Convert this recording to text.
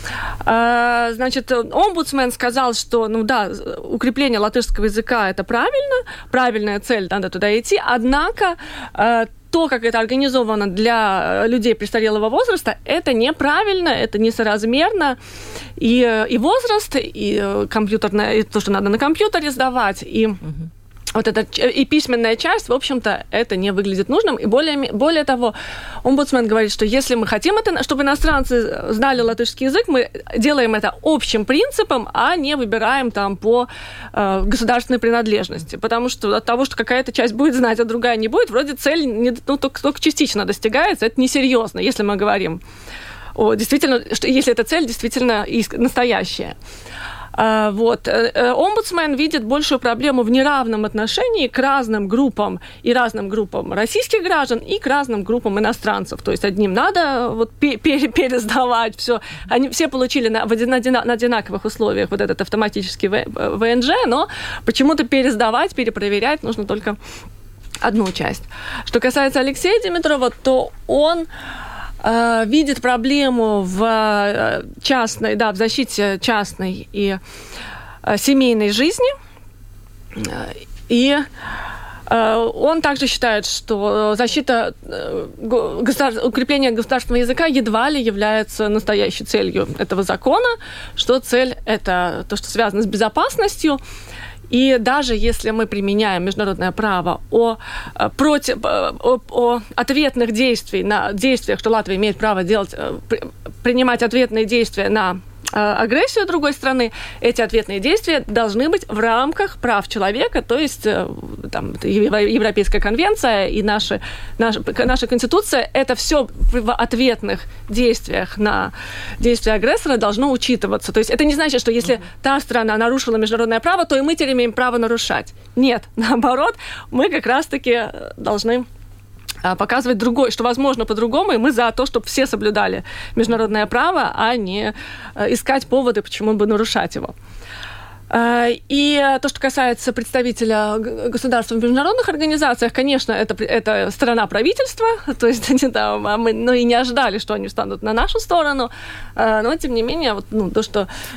А, значит, омбудсмен сказал, что, ну да, укрепление латышского языка это правильно, правильная цель, надо туда идти, однако а, то, как это организовано для людей престарелого возраста, это неправильно, это несоразмерно. И, и возраст, и компьютерное, и то, что надо на компьютере сдавать, и... Угу вот эта и письменная часть, в общем-то, это не выглядит нужным. И более, более того, омбудсмен говорит, что если мы хотим, это, чтобы иностранцы знали латышский язык, мы делаем это общим принципом, а не выбираем там по э, государственной принадлежности. Потому что от того, что какая-то часть будет знать, а другая не будет, вроде цель не, ну, только, только частично достигается, это несерьезно, если мы говорим о, действительно, что, если эта цель действительно настоящая. А, вот. Э, э, омбудсмен видит большую проблему в неравном отношении к разным группам и разным группам российских граждан и к разным группам иностранцев. То есть одним надо вот пересдавать все. Они все получили на, на одинаковых условиях вот этот автоматический ВНЖ, но почему-то пересдавать, перепроверять нужно только одну часть. Что касается Алексея Димитрова, то он Э, видит проблему в э, частной, да, в защите частной и э, семейной жизни. И он также считает, что защита, укрепление государственного языка едва ли является настоящей целью этого закона, что цель – это то, что связано с безопасностью, и даже если мы применяем международное право о, э, против, э, о, о ответных действиях, на действиях, что Латвия имеет право делать, э, принимать ответные действия на агрессию другой страны, эти ответные действия должны быть в рамках прав человека, то есть э, там, Европейская конвенция и наша, наша, наша Конституция, это все в ответных действиях на действия агрессора должно учитываться. То есть это не значит, что если та страна нарушила международное право, то и мы теперь имеем право нарушать. Нет, наоборот, мы как раз-таки должны показывать другой, что возможно по-другому, и мы за то, чтобы все соблюдали международное право, а не искать поводы, почему бы нарушать его. Э, и то, что касается представителя государства в международных организациях, конечно, это, это сторона правительства, то есть они там, а мы ну, и не ожидали, что они встанут на нашу сторону, э, но тем не менее, вот, ну, то, что...